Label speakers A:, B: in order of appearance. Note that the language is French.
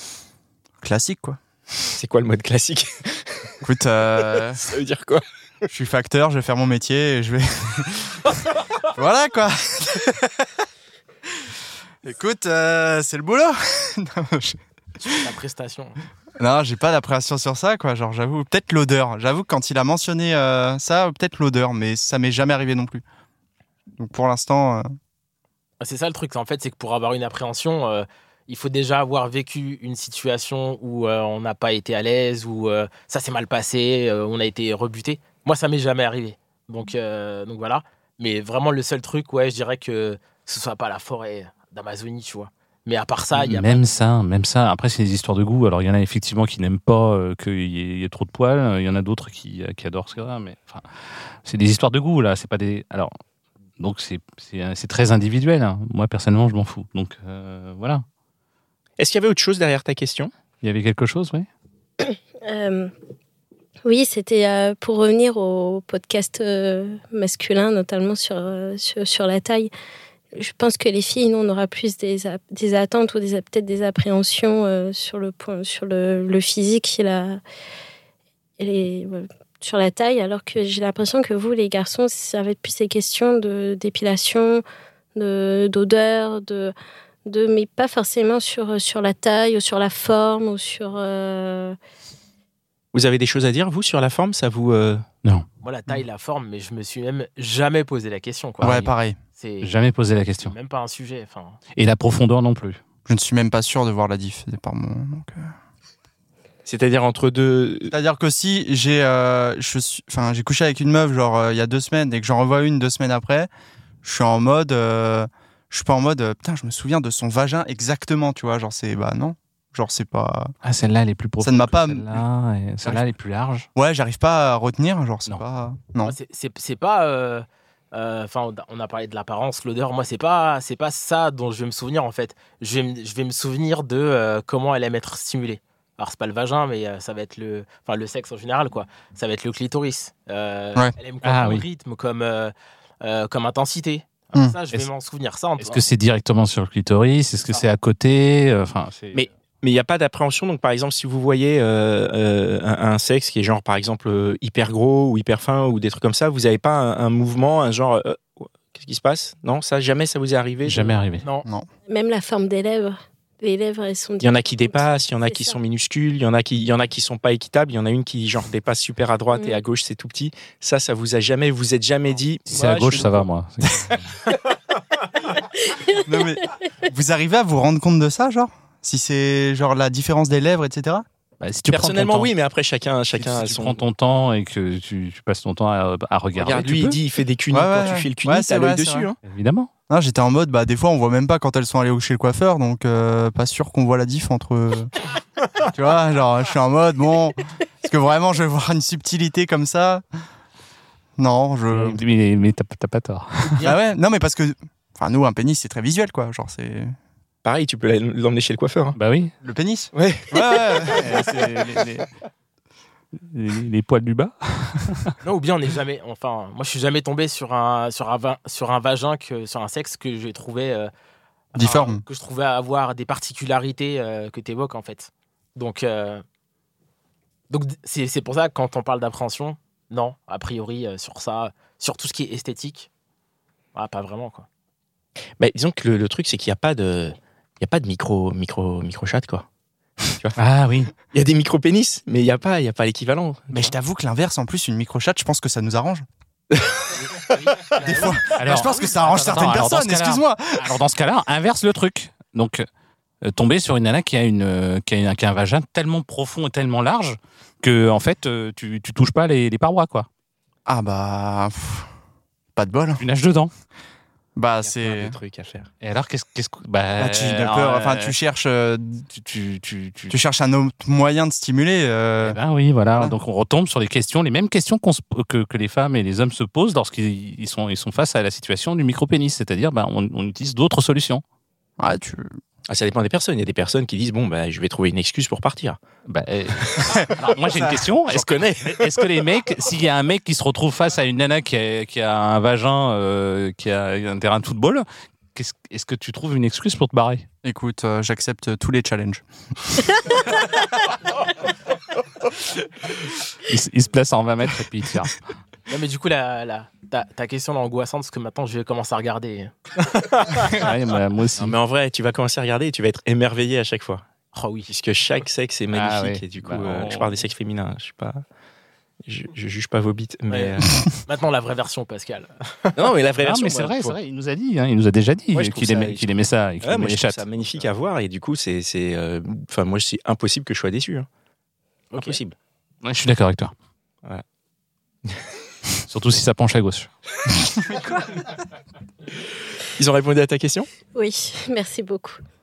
A: classique, quoi.
B: C'est quoi le mode classique
A: Écoute, euh,
B: Ça veut dire quoi
A: je suis facteur, je vais faire mon métier et je vais. voilà, quoi. Écoute, euh, c'est le boulot. non, je-
C: La prestation.
A: non, j'ai pas d'appréhension sur ça, quoi. Genre, j'avoue, peut-être l'odeur. J'avoue que quand il a mentionné euh, ça, peut-être l'odeur, mais ça m'est jamais arrivé non plus. Donc pour l'instant, euh,
C: Bah, C'est ça le truc, en fait, c'est que pour avoir une appréhension, euh, il faut déjà avoir vécu une situation où euh, on n'a pas été à l'aise, où euh, ça s'est mal passé, euh, on a été rebuté. Moi, ça m'est jamais arrivé. Donc, euh, donc voilà. Mais vraiment, le seul truc, ouais, je dirais que ce soit pas la forêt d'Amazonie, tu vois. Mais à part ça, il y a.
D: même ça, même ça. Après, c'est des histoires de goût. Alors, il y en a effectivement qui n'aiment pas euh, qu'il y, ait- il y ait trop de poils. Euh, Il y en a d'autres qui, qui adorent ça. Mais enfin, c'est des histoires de goût là. C'est pas des. Alors, donc c'est c'est euh, c'est très individuel. hein. Moi, personnellement, je m'en fous. Donc euh, voilà.
B: Est-ce qu'il y avait autre chose derrière ta question
D: Il y avait quelque chose, oui.
E: Euh, Oui, c'était euh, pour revenir au podcast euh, masculin, notamment sur, euh, sur, sur la taille. Je pense que les filles, nous, on aura plus des, a- des attentes ou des a- peut-être des appréhensions euh, sur, le, point, sur le, le physique et la, et les- ouais, sur la taille, alors que j'ai l'impression que vous, les garçons, ça va être plus des questions de d'épilation, de- d'odeur, de, de, mais pas forcément sur, sur la taille ou sur la forme ou sur... euh,
B: Vous avez des choses à dire vous sur la forme Ça vous euh,
C: Moi, la
D: Mm.
C: taille, la forme, mais je me suis même jamais posé la question, quoi.
A: ouais, pareil.
C: C'est
D: Jamais posé la question.
C: même pas un sujet. Enfin,
D: Et la profondeur non plus.
A: Je ne suis même pas sûr de voir la diff par moment. donc, euh.
B: C'est-à-dire entre deux.
A: C'est-à-dire que si j'ai, euh, je suis, enfin, j'ai couché avec une meuf genre euh, il y a deux semaines et que j'en revois une deux semaines après, je suis en mode, euh, je suis pas en mode, euh, putain, je me souviens de son vagin exactement, tu vois, genre c'est, bah non, genre c'est pas,
D: Ah, celle-là, elle est plus profonde.
A: Ça ne m'a
D: que
A: pas-
D: Celle-là, et celle-là, elle est plus large.
A: ouais, j'arrive pas à retenir, genre c'est
D: Non.
A: pas, non.
C: Moi, c'est- C'est c'est pas. euh, euh, Enfin, on a- on a parlé de l'apparence, l'odeur. Moi, c'est pas, c'est pas ça dont je vais me souvenir en fait. Je vais, me- je vais me souvenir de euh, comment elle aime être stimulée. alors c'est pas le vagin, mais euh, ça va être le, enfin le sexe en général quoi. Ça va être le clitoris. Euh,
A: Ouais.
C: Elle aime
D: Ah,
C: comme
D: oui.
C: rythme, comme euh, euh, comme intensité. Alors
A: Hmm.
C: Ça, je vais
D: Est-ce-
C: m'en souvenir. Ça, en-
D: Est-ce que c'est directement sur le clitoris Est-ce que
C: Ah.
D: c'est à côté Euh, Enfin, c'est-
B: Mais- Mais il n'y a pas d'appréhension. Donc, par exemple, si vous voyez euh, euh, un, un sexe qui est genre, par exemple, euh, hyper gros ou hyper fin ou des trucs comme ça, vous n'avez pas un, un mouvement, un genre, euh, qu'est-ce qui se passe Non, ça, jamais ça vous est arrivé.
D: jamais arrivé.
C: non.
E: Même la forme des lèvres. Les lèvres, elles sont
B: Il y en a qui
E: différentes.
B: dépassent, il y en a
E: C'est
B: qui
E: ça.
B: sont minuscules, il y en a qui, il y en a qui sont pas équitables, il y en a une qui genre dépasse super à droite
E: Mm.
B: et à gauche c'est tout petit. Ça, ça vous a jamais, vous êtes jamais dit.
D: Si c'est à
B: Ouais,
D: gauche,
B: je-
D: ça va, moi.
A: Non, mais vous arrivez à vous rendre compte de ça, genre Si c'est genre la différence des lèvres, etc.
D: Bah, si tu prends ton
B: Personnellement,
D: temps-
B: oui, mais après chacun,
D: si tu-
B: chacun a
D: si tu
B: son.
D: prends ton temps et que tu, tu passes ton temps à, à regarder.
B: Regarde,
D: tu
B: lui, il
D: peux,
B: dit, il fait des cunis
A: Ouais,
B: quand
A: ouais,
B: tu
A: ouais.
B: fais le cunis,
A: Ouais,
B: t'as
A: c'est
B: l'œil
A: vrai, c'est
B: dessus.
A: vrai.
B: hein.
D: Évidemment.
A: Non, j'étais en mode, bah des fois on voit même pas quand elles sont allées au- chez le coiffeur, donc euh, pas sûr qu'on voit la diff entre. tu vois, genre je suis en mode, bon, est-ce que vraiment je vais voir une subtilité comme ça Non, je.
D: Mais, mais t'as t'as pas tort.
A: Ah ouais, non mais parce que. Enfin, nous, un pénis c'est très visuel quoi, genre c'est.
B: Pareil, tu peux l'emmener chez le coiffeur. hein.
D: Bah oui,
A: Le pénis
B: Ouais.
A: Ouais, ouais, ouais, c'est les- les-
D: les, les poils du bas.
C: Non, ou bien on n'est jamais. Enfin, moi, je suis jamais tombé sur un sur un vin- sur un vagin que sur un sexe que j'ai trouvé euh, enfin,
A: Difforme.
C: que je trouvais avoir des particularités euh, que tu évoques en fait. Donc euh, donc d- c'est c'est pour ça que quand on parle d'appréhension, non, a priori euh, sur ça, sur tout ce qui est esthétique, ah, pas vraiment quoi.
B: Bah, disons que le, le truc, c'est qu'il n'y a pas de, il y a pas de micro, micro, micro chat quoi.
D: Ah oui.
B: Il y a des micro pénis, mais il y a pas, il y a pas l'équivalent.
A: Mais je t'avoue que l'inverse, en plus, une microchatte, je pense que ça nous arrange. Des fois.
D: Bah,
A: bah,
D: Alors,
A: je pense que ça arrange
D: Attends,
A: certaines
D: alors, dans
A: personnes,
D: ce cas-là-
A: excuse-moi.
D: alors dans ce cas-là, inverse le truc. Donc, euh, tomber sur une nana qui a, une, euh, qui, a une- qui a un vagin tellement profond et tellement large que, en fait, euh, tu, tu touches pas les, les parois, quoi.
A: Ah bah. pff, pas de bol. hein.
D: Tu nages dedans.
A: Bah,
B: Il y a plein
A: c'est.
B: de trucs à faire.
D: Et alors, qu'est-ce qu'est-ce que. Bah,
A: Bah, tu, n'as
D: alors,
A: peur,
D: euh,
A: enfin, tu cherches, euh,
D: tu- tu- tu- tu-
A: tu cherches un autre moyen de stimuler.
D: Eh
A: euh,
D: ben oui, voilà.
A: voilà.
D: Donc on retombe sur les questions, les mêmes questions qu'on se- que, que les femmes et les hommes se posent lorsqu'ils ils sont, ils sont face à la situation du micro-pénis. C'est-à-dire, ben, on, on utilise d'autres solutions.
A: ouais, tu-
B: Ah, ça dépend des personnes. Il y a des personnes qui disent bon, bah, je vais trouver une excuse pour partir.
D: Ben, euh, alors, moi j'ai une question.
B: J'en
D: Est-ce que,
B: connais.
D: est-ce que les mecs, s'il y a un mec qui se retrouve face à une nana qui a, qui a un vagin, euh, qui a un terrain de football, qu'est-ce- est-ce que tu trouves une excuse pour te barrer
A: Écoute, euh, j'accepte tous les challenges.
D: il, se- il se place en 20 mètres et puis il tire.
C: Non, mais du coup la, la- ta, ta question est angoissante parce que maintenant je vais commencer à regarder. euh,
D: Ouais, bah, moi aussi.
B: Non, mais en vrai, tu vas commencer à regarder et tu vas être émerveillé à chaque fois.
C: Oh oui.
B: puisque chaque sexe est magnifique
D: ouais.
B: et du coup
D: Bah,
B: euh,
D: on-
B: je parle des sexes féminins je suis pas je, je juge pas vos bites mais
C: Ouais. Maintenant la vraie version Pascal.
B: euh, non mais la vraie
D: Non,
B: version
D: mais c'est
B: moi,
D: vrai,
B: faut-
D: c'est vrai. Il nous a dit, hein, il nous a déjà dit
B: Moi, je trouve
D: qu'il
B: ça-
D: aimait, qu'il aimait ça et qu'il
B: Ouais,
D: aimait
B: moi
D: les
B: je trouve
D: chattes.
B: ça magnifique à voir et du coup c'est c'est euh, enfin moi c'est impossible que je sois déçu hein.
C: Ok.
B: impossible
D: Ouais, je suis d'accord avec toi.
B: Ouais.
D: Surtout si ça penche à gauche.
B: ils ont répondu à ta question
E: Oui, merci beaucoup.